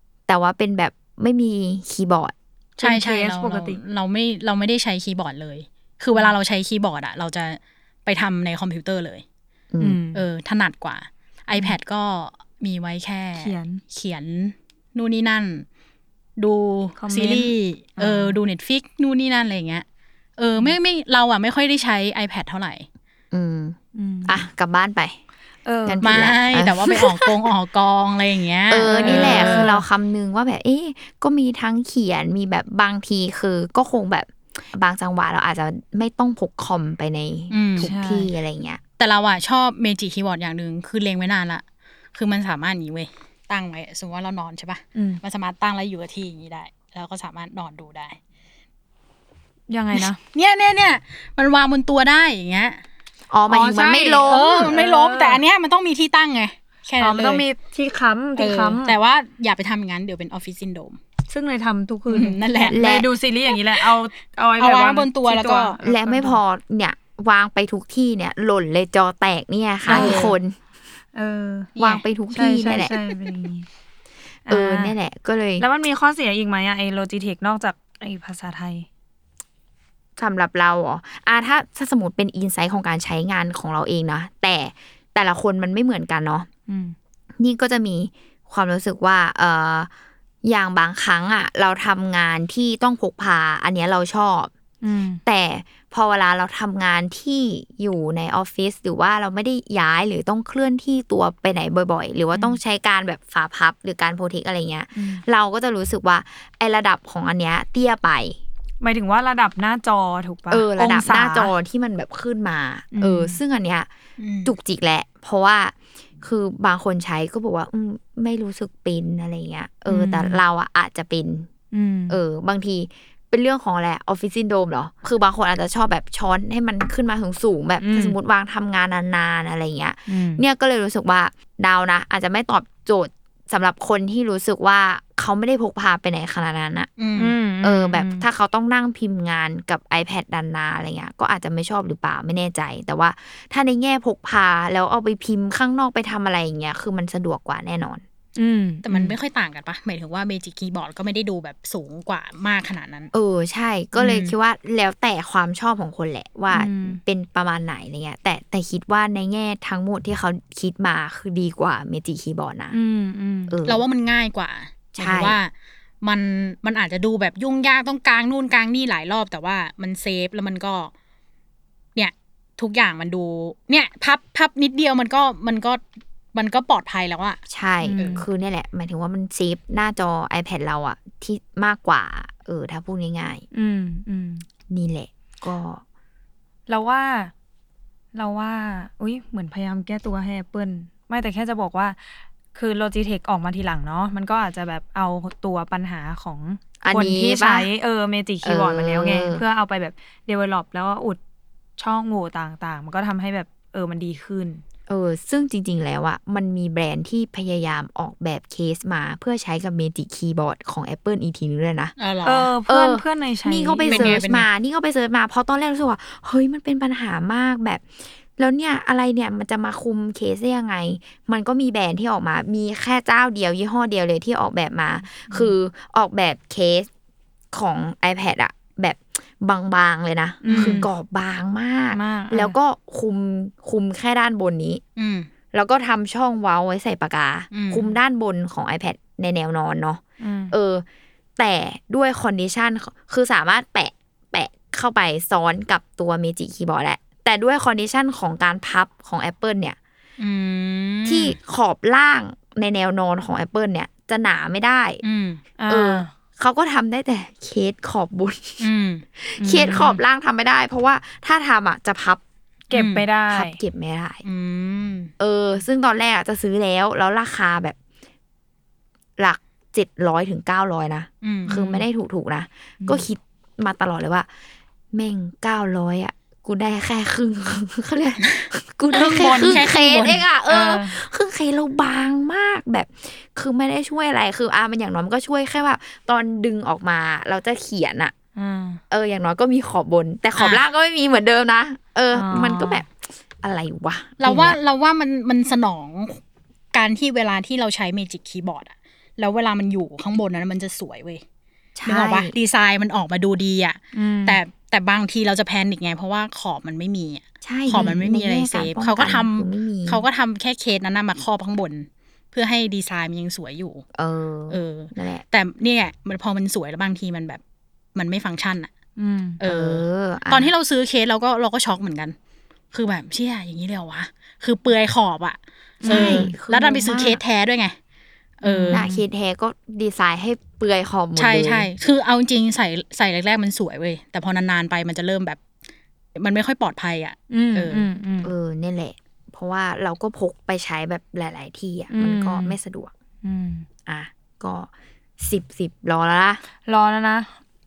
แต่ว่าเป็นแบบไม่มีคีย์บอร์ด ใช่ใช่ เป็นเคส เรา ปกติ เราเราไม่เราไม่ได้ใช้คีย์บอร์ดเลย คือเวลาเราใช้คีย์บอร์ดอะเราจะไปทำในคอมพิวเตอร์เลย อืม เออถนัดกว่า iPad ก็มีไว้แค่ เขียน เขียนนู่นนี่นั่น ดู Comment ซีรีส์เออดู Netflix นู่นนี่นั่นอะไรอย่างเงี้ยเออไม่ไม่เราอะไม่ค่อยได้ใช้ iPad เท่าไหร่ อืม อืม อ่ะกลับบ้านไป เออ งั้น ไม่ แหละอ่ะ แต่ว่าไปออกกองออกกองอะไรอย่างเงี้ย เออ นี่แหละ เออ คือเราคำนึงว่าแบบ เอ๊ะก็มีทั้งเขียนมีแบบบางทีคือก็คงแบบบางจังหวะเราอาจจะไม่ต้องพกคอมไปใน อืม ทุก ใช่ ที่อะไรเงี้ย แต่เราอะชอบเมจิคีย์บอร์ดอย่างหนึ่งคือเลงไว้นานละ คือมันสามารถอย่างนี้เว้ยตั้งไว้สมมติว่าเรานอนใช่ปะ อืม มันสามารถตั้งแล้วอยู่กับที่อย่างนี้ได้ แล้วก็สามารถนอนดูได้ ยังไงนะ เนี่ยเนี่ยเนี่ยมันวางบนตัวได้อย่างเงี้ย อ๋อหมายถึงมันไม่ล เออง มันไม่ล้ม เออ แต่อันเนี้ยมันต้องมีที่ตั้งไงแค่ อ๋อ นั้น มัเลนย ต้องมีที่ค้ำ เอ ที่ อ ค้ำ แต่ว่าอย่าไปทำอย่างนั้นเดี๋ยวเป็นออฟฟิศซินโดม ซึ่งเลยทำทุกคืน นั่นแหละ เลยดูซีรีส์อย่างนี้แหละ เอาเอาไอ้ เอา แบบ วางบนตัว ที่ แล้วก็ และไม่พอเนี่ยวางไปทุกที่เนี่ย หล่นเลยจอแตกเนี่ยค่ะ เออ ทุกคน เออ วางไปทุก ใช่ ที่ ใช่ เนี่ยแหละ ใช่เป็นอย่างนี้ เออ อ่า เนี่ยแหละ ก็เลย แล้วมันมีข้อเสียอีกไหมอะไอ้โลจิเทคนอกจากไอ้ภาษาไทย สำหรับเราอ๋ออ่ะถ้าถ้าสมมติเป็นอินไซต์ของการใช้งานของเราเองนะแต่แต่ละคนมันไม่เหมือนกันเนาะ อืม นี่ก็จะมีความรู้สึกว่าเอออย่างบางครั้งอ่ะ เราทำงานที่ต้องพกพา อันเนี้ยเราชอบ อืม แต่พอเวลาเราทำงานที่อยู่ในออฟฟิศหรือว่าเราไม่ได้ย้ายหรือต้องเคลื่อนที่ตัวไปไหนบ่อยๆ หรือว่าต้องใช้การแบบฝาพับหรือการโพเทคอะไรเงี้ย อืม เราก็จะรู้สึกว่าไอระดับของอันเนี้ยเตี้ยไป หมายถึงว่าระดับหน้าจอถูกปะ เออระดับ งศ หน้าจอที่มันแบบขึ้นมา เออ อืม ซึ่งอันเนี้ย อืม จุกจิกแหละ เพราะว่าคือบางคนใช้ก็บอกว่าอืมไม่รู้สึกเป็นอะไรเงี้ยเอออ ม แต่เราอะอาจจะเป็น อืม เออบางทีเป็นเรื่องของแหละออฟฟิศซินโดมเหรอ คือบางคนอาจจะชอบแบบช้อนให้มันขึ้นมาถึงสูงๆแบบถ้าสมมติวางทำงานนานๆอะไรเงี้ย ม เนี่ยก็เลยรู้สึกว่าดาวนะ อาจจะไม่ตอบโจทย์สำหรับคนที่รู้สึกว่าเขาไม่ได้พกพาไปไหนขนาดนั้นอะ อืม อืม เออ แบบถ้าเขาต้องนั่งพิมพ์งานกับ iPad ดันนาอะไรเงี้ย ก็อาจจะไม่ชอบหรือเปล่าไม่แน่ใจ แต่ว่าถ้าในแง่พกพาแล้วเอาไปพิมพ์ข้างนอกไปทำอะไรอย่างเงี้ยคือมันสะดวกกว่าแน่นอน อืม แต่มันไม่ค่อยต่างกันปะหมายถึงว่าเมจิคีย์บอร์ดก็ไม่ได้ดูแบบสูงกว่ามากขนาดนั้น เออใช่ ก็เลยคิดว่าแล้วแต่ความชอบของคนแหละว่า อืม เป็นประมาณไหนอะไรเงี้ย แต่แต่คิดว่าในแง่ทั้งหมดที่เขาคิดมาคือดีกว่าเมจิคีย์บอร์ดนะ อืมอืม เออ เราว่ามันง่ายกว่า ใช่ หมายถึงว่ามันมันอาจจะดูแบบยุ่งยากต้องกางนู่นกางนี่หลายรอบ แต่ว่ามันเซฟแล้วมันก็ เนี่ย ทุกอย่างมันดู เนี่ย พับพับนิดเดียวมันก็มันก็มันก็ปลอดภัยแล้วอะ ใช่ เออ คือเนี่ยแหละ หมายถึงว่ามันเซฟหน้าจอ iPad เราอะที่มากกว่า เออ ถ้าพูดง่าย อืมอืม ๆ นี่แหละ ก็ เราว่า เราว่า อุ้ยเหมือนพยายามแก้ตัวให้ Apple ไม่แต่แค่จะบอกว่า คือ Logitech ออกมาทีหลังเนาะมันก็อาจจะแบบเอาตัวปัญหาของ อัน คน นี้ ที่ ปะ ใช้เออเมจิคีย์บอร์ดมาแล้วไง เออ เพื่อเอาไปแบบ develop แล้วก็อุดช่องโหว่ต่างๆ มันก็ทำให้แบบเออมันดีขึ้น เออ ซึ่งจริง ๆ แล้วอะมันมีแบรนด์ที่พยายามออกแบบเคสมาเพื่อใช้กับเมจิคีย์บอร์ดของ Apple อีกทีนึงด้วยนะ เออเหรอ เออเพื่อน เออ เพื่อนในใช้ นี่เขาไป เป็นไง เซิร์ช เป็นไง มา นี่เขาไปเซิร์ชมา เพราะตอนแรกรู้สึกว่า เฮ้ย มันเป็นปัญหามากแบบ แล้วเนี่ยอะไรเนี่ย มันจะมาคุมเคสได้ยังไง มันก็มีแบรนด์ที่ออกมา มีแค่เจ้าเดียว ยี่ห้อเดียวเลยที่ออกแบบมา คือออกแบบเคสของ iPad อะแบบบางๆเลยนะ ม คือกรอบบางมาก มาก แล้วก็คุมคุมแค่ด้านบนนี้ อืม แล้วก็ทำช่องเว้าไว้ใส่ปากกา อืม คุมด้านบนของ iPad ในแนวนอนเนาะ อืม เออแต่ด้วยคอนดิชันคือสามารถแปะแปะเข้าไปซ้อนกับตัวเมจิคีย์บอร์ดแหละแต่ด้วยคอนดิชันของการพับของ Apple เนี่ย อืม ที่ขอบล่างในแนวนอนของ Apple เนี่ย จะหนาไม่ได้ อืม อ่า เออ เขาก็ทำได้แต่เคสขอบบน อืม เคสขอบล่างทำไม่ได้ เพราะว่าถ้าทำอ่ะจะพับ เก็บไปได้ พับเก็บไม่ได้ อืม เออ ซึ่งตอนแรกอะจะซื้อแล้ว แล้วราคาแบบ หลักเจ็ดร้อยถึงเก้าร้อยนะ อืม คือไม่ได้ถูกถูกๆนะ ก็คิดมาตลอดเลยว่า แม่งเก้าร้อยอ่ะ กูได้แค่ครึ่ง เขาเรียกกูได้แค่ครึ่งเคสเองอ่ะเออ ครึ่งเคสเราบางมากแบบ คือไม่ได้ช่วยอะไร คืออ่ะมันอย่างน้อยมันก็ช่วยแค่ว่า ตอนดึงออกมาเราจะเขียนอ่ะ อ่า เออ อย่างน้อยก็มีขอบบน แต่ขอบ อ่ะ ล่างก็ไม่มีเหมือนเดิมนะ เออ อ๋อ มันก็แบบอะไรวะ เราว่า อย่งงี้ย เราว่ามันมันสนองการที่เวลาที่เราใช้เมจิกคีย์บอร์ดอะ แล้วเวลามันอยู่ข้างบนนั้นมันจะสวยเว้ยนึก ใช่ ออกปะดีไซน์มันออกมาดูดีอ่ะ อืม แต่แต่บางทีเราจะแพนิกไง เพราะว่าขอบมันไม่มีอะ ใช่ ของมันไม่มีอะไร ในแง่ เซฟ ป้อง เขาก็ น ทำ คือไม่มี เขาก็ทำแค่เคสนั้นนะมาครอบข้างบน เพื่อให้ดีไซน์มันยังสวยอยู่ เออ เออ นั่นแหละ แต่เนี่ยมันพอมันสวยแล้วบางทีมันแบบ มันไม่ฟังก์ชันอะ อืม เออ ะ ตอนที่เราซื้อเคสเราก็เราก็ช็อกเหมือนกัน คือแบบเชี่ยอย่างนี้เลยเหรอวะ คือเปลือยขอบอะ ใช่ เออ คื แล้วดันไปซื้อ มาก เคสแท้ด้วยไง เออ หน้าเคสแท้ก็ดีไซน์ให้เปลือยขอบหมดเลย ใช่ใช่ คือเอาจริงๆใส่ใส่แรกๆมันสวยเว้ย แต่พอนานๆไปมันจะเริ่มแบบ มันไม่ค่อยปลอดภัยอะ อืม เอออื อืมอืม เออนี่แหละ เพราะว่าเราก็พกไปใช้แบบหลาย ๆ ที่อ่ะมันก็ อืม ไม่สะดวก อืม อ่ะก็สิบสิบรอแล้วนะ รอแล้วนะ